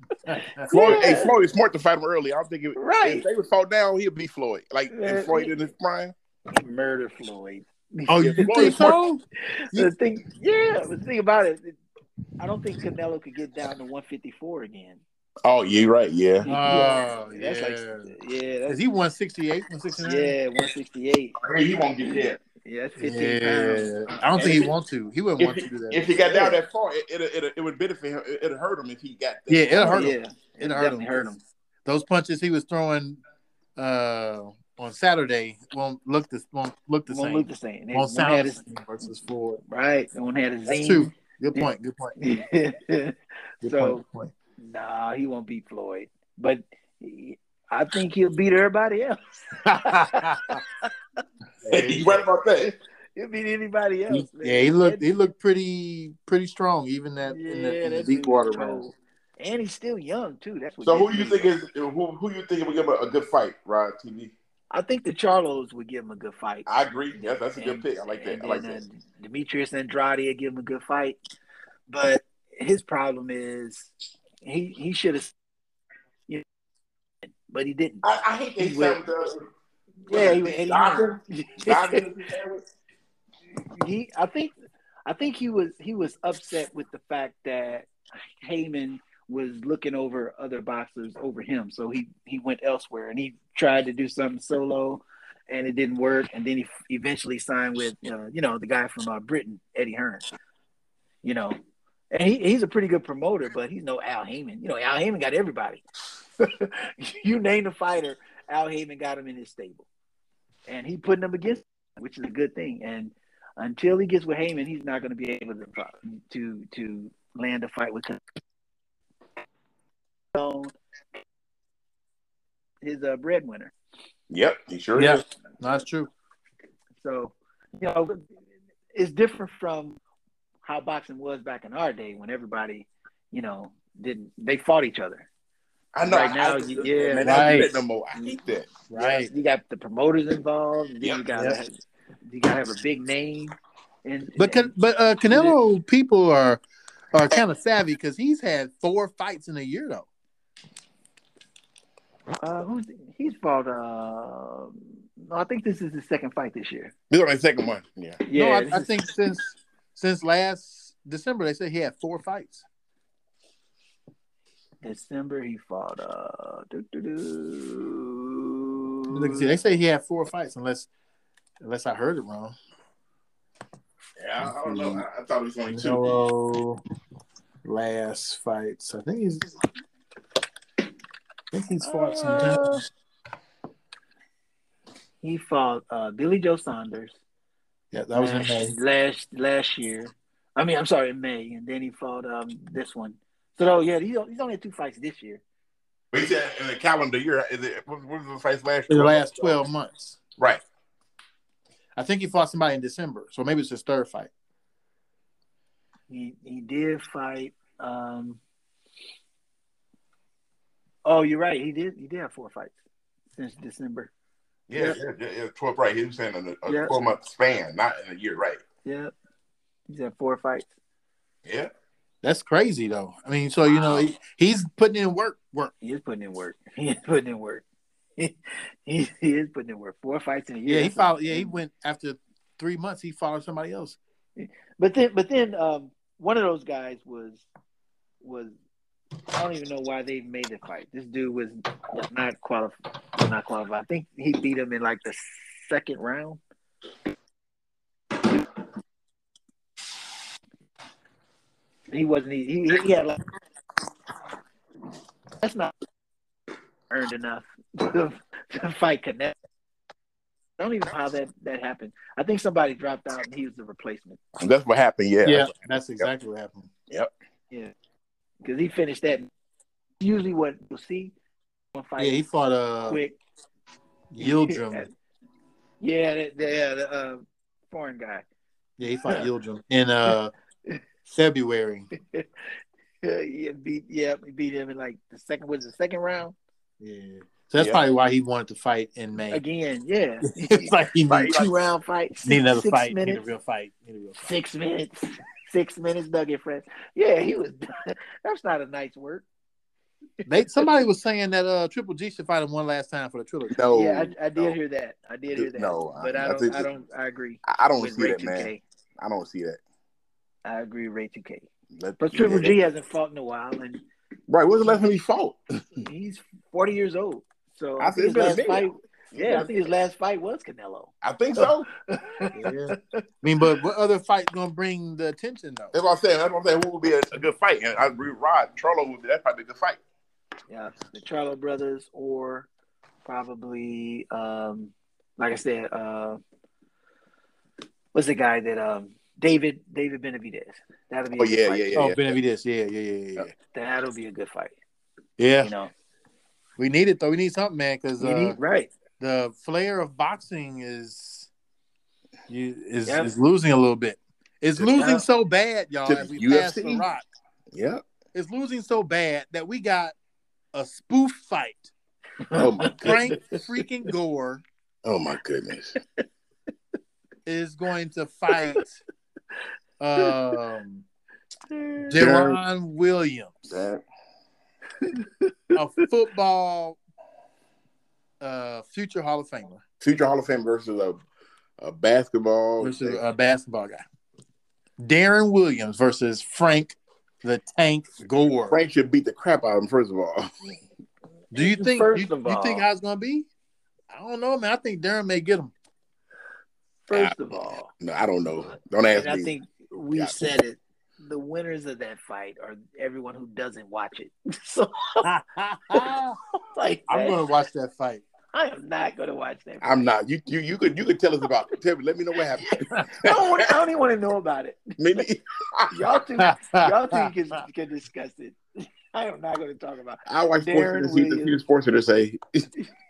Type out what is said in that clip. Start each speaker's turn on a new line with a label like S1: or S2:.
S1: Floyd,
S2: Yeah.
S1: hey, Floyd is smart to fight him early. I don't think it,
S2: Right.
S1: if they would fall down, he'd be Floyd. Like
S2: Yeah.
S1: and Floyd in his prime.
S2: Murder Floyd.
S3: Oh, you
S1: Floyd
S3: think
S1: is smart.
S3: so?
S2: The thing, yeah, the thing about it, it- I don't think Canelo could get down to 154 again.
S1: Oh, yeah, you're right. Yeah.
S3: Oh,
S2: that's
S3: yeah.
S2: like, yeah,
S3: Is
S2: that's,
S3: he 168, 169?
S2: yeah, 168.
S1: He won't get there.
S2: Yeah, that's 15 pounds.
S3: Yeah. I don't think he want to. He wouldn't
S1: If
S3: want to do that.
S1: If he got down that far, it it, it, it would benefit him. It, it'd hurt him if he got that.
S3: yeah, it'll hurt
S2: yeah,
S3: him. It'll hurt him.
S2: definitely hurt him.
S3: Those punches he was throwing uh, on Saturday won't look the won't look the
S2: Won't
S3: same.
S2: look the same. They
S3: won't
S2: won't
S3: sound
S2: have
S3: the
S2: his-
S3: same versus Floyd.
S2: right. They won't have a
S3: That's
S2: zine.
S3: true. Good point. Good point. Good
S2: So-
S3: point. Good point.
S2: nah, he won't beat Floyd, but he- I think he'll beat everybody else.
S1: you right about that.
S2: He'll beat anybody else. man.
S3: yeah, he looked he looked pretty pretty strong even that in the, in the
S2: that
S3: deep
S2: dude
S3: water
S2: was
S3: round.
S2: cold. And he's still young too. That's what
S1: So who
S2: gets
S1: you
S2: me.
S1: think is who who you think would give him a, a good fight, Rod TV?
S2: I think the Charlos would give him a good fight.
S1: I agree. Yeah, that's a good
S2: And-
S1: pick. I like that.
S2: and
S1: I like
S2: then,
S1: that.
S2: uh, Demetrius Andrade would give him a good fight, but his problem is he he should have, you know, but he didn't.
S1: I, I hate that
S2: He
S1: he
S2: will.
S1: signed with the
S2: Yeah, he, and he
S1: Dodger?
S2: won.
S1: Dodgers.
S2: he I think I think he was he was upset with the fact that Heyman was looking over other boxers over him. So he he went elsewhere and he tried to do something solo and it didn't work and then he f- eventually signed with uh, you know the guy from uh, Britain, Eddie Hearn. You know, and he, he's a pretty good promoter, but he's no Al Heyman. You know, Al Heyman got everybody. you name the fighter, Al Heyman got him in his stable. And he putting them against, which is a good thing. And until he gets with Heyman, he's not going to be able to to to land a fight with Canelo. his uh, breadwinner.
S1: Yep, he sure
S3: Yeah,
S1: is.
S3: no, that's true.
S2: So you know, it's different from how boxing was back in our day when everybody, you know, didn't they fought each other.
S1: I know.
S2: Right
S1: I-
S2: now,
S1: I,
S2: you- yeah,
S1: man, I don't do
S3: right.
S1: that no more. I hate that.
S3: Right.
S2: You got the promoters involved. And then you
S1: Yep.
S2: got
S3: Yep.
S2: you got to have a big name. And
S3: But can, but uh, Canelo people are are kind of savvy because he's had four fights in a year though.
S2: Uh, who's he's fought? Uh, no, I think this is his second fight this year.
S1: This is my second one. Yeah.
S2: Yeah,
S3: no, I, I think since since last December they said he had four fights.
S2: December he fought. Uh,
S3: Look, see, they
S2: doo-doo-doo.
S3: say he had four fights unless unless I heard it wrong.
S1: Yeah, I, I don't know.
S2: Mm-hmm.
S1: I, I thought it was only two.
S2: uh,
S3: Canelo last fights. I think he's. I think he's fought
S2: Uh, he fought uh, Billy Joe Saunders
S3: Yeah, that was in uh,
S2: last-
S3: May.
S2: last last year. I mean, I'm sorry, in May, and then he fought um, this one. So oh, yeah, he's, he's only had two fights this year.
S1: But he said in the calendar year, is it, what, what was the fight last
S3: The
S1: year?
S3: last twelve months.
S1: Right.
S3: I think he fought somebody in December, so maybe it's his third fight.
S2: He he did fight. Um, oh, you're right. He did. He did have four fights since December.
S1: Yeah, yeah, yeah, yeah, 12, right. He was saying in a, a
S2: Yeah.
S1: 12 month span, not in a year, right.
S2: Yep. He's had four fights.
S1: Yeah.
S3: That's crazy though. I mean, so you know he, he's putting in work. Work.
S2: He is putting in work. He is putting in work. he, he is putting in work. Four fights in a year.
S3: Yeah, he
S2: That's a- mm.
S3: followed. Yeah, he went after three months. He followed somebody else.
S2: But then, but then, um, one of those guys was was I don't even know why they made the fight. This dude was was not qualified. Not qualified. I think he beat him in like the second round. He wasn't. He, he, he had like that's not earned enough to, to fight Canelo. I don't even know how that that happened. I think somebody dropped out and he was the replacement.
S1: And that's what happened. Yeah.
S3: that's exactly what happened.
S2: because he finished that. Usually, what you'll see one fight
S3: Yeah, he fought uh
S2: quick.
S3: Yildirim.
S2: yeah, the, the, uh, the uh, foreign guy.
S3: Yeah, he fought Yildirim in uh February.
S2: yeah, beat yeah, he beat him in like the second was the second round.
S3: Yeah, So that's
S1: Yeah.
S3: probably why he wanted to fight in May.
S2: Again, yeah.
S3: it's like he
S2: like
S3: needs,
S2: two round fight. Six,
S3: need another
S2: six
S3: fight. Need a
S2: Minutes,
S3: real fight. Need a real fight.
S2: six minutes. Six minutes, Nugget Friends. Yeah, he was. That's not a nice work.
S3: They somebody was saying that uh Triple G should fight him one last time for the trilogy.
S1: No,
S2: yeah, I, I did
S1: no.
S2: hear that. I did hear that.
S1: No, I-
S2: but I,
S1: I
S2: don't.
S1: think
S2: I
S1: it-
S2: don't. I agree
S1: I, I don't
S2: with
S1: see
S2: Ray
S1: that,
S2: Two
S1: man.
S2: K.
S1: I don't see that.
S2: I agree, Ray Two K.
S1: Let-
S2: But Triple G hasn't fought in a while, and
S1: right? When's the last time he fought?
S2: he's forty years old. So
S1: I
S2: I,
S1: think
S2: think his
S1: it's been a
S2: last
S1: minute.
S2: fight. Yeah,
S1: Yeah.
S2: I think his last fight was Canelo.
S1: I think so.
S3: Yeah. I mean, but what other fight gonna bring the attention though?
S1: That's what I'm saying. That's what I'm saying. What would be a, a good fight? And I agree, with Rod Charlo would be that probably a good fight.
S2: Yeah, the Charlo brothers, or probably, um, like I said, uh, what's the guy that um, David David Benavidez? That'll be. a
S1: Oh,
S2: good
S1: yeah,
S2: fight.
S1: yeah, yeah.
S3: oh, Benavidez, yeah, yeah, yeah, yeah, yeah.
S2: That'll be a good fight.
S3: Yeah,
S2: You know,
S3: we need it though. We need something, man, because
S2: You
S3: uh,
S2: need- right?
S3: the flair of boxing is you is,
S2: Yeah.
S3: is losing a little bit. It's
S1: To-
S3: losing so bad, y'all.
S1: to
S3: That we
S1: UFC.
S3: passed the rock.
S1: Yeah.
S3: It's losing so bad that we got a spoof fight.
S1: Oh my
S3: Frank
S1: goodness.
S3: freaking Gore
S1: Oh my goodness.
S3: is going to fight um
S1: Jared-
S3: Deron Williams,
S1: That-
S3: a football uh future Hall of Famer
S1: Future Hall of Fame versus a, a
S2: Oh,
S1: basketball.
S3: versus uh, a basketball guy. Darren Williams versus Frank the Tank Gore.
S1: Frank should beat the crap out of him first of all.
S3: Do you think
S2: First
S3: you,
S2: of
S3: you think
S2: all-
S3: how it's gonna be? I don't know, man. I think Darren may get him.
S2: First of all,
S1: No, I don't know. Don't ask
S2: and I
S1: me.
S2: think we
S1: Yeah.
S2: said it. The winners of that fight are everyone who doesn't watch it. So like
S3: I'm
S2: that,
S3: gonna watch that fight.
S2: I am not going to watch that.
S1: I'm not. You you you could you could tell us about. It. Tell me. Let me know what happened.
S2: I don't,
S3: Oh,
S2: wanna, I don't even want to know about it.
S1: Maybe
S2: Y'all two, y'all two can, can discuss it. I am not going to talk about.
S1: I watch sports
S2: Darren
S1: and see the few
S2: Williams.
S1: sports that say
S2: It.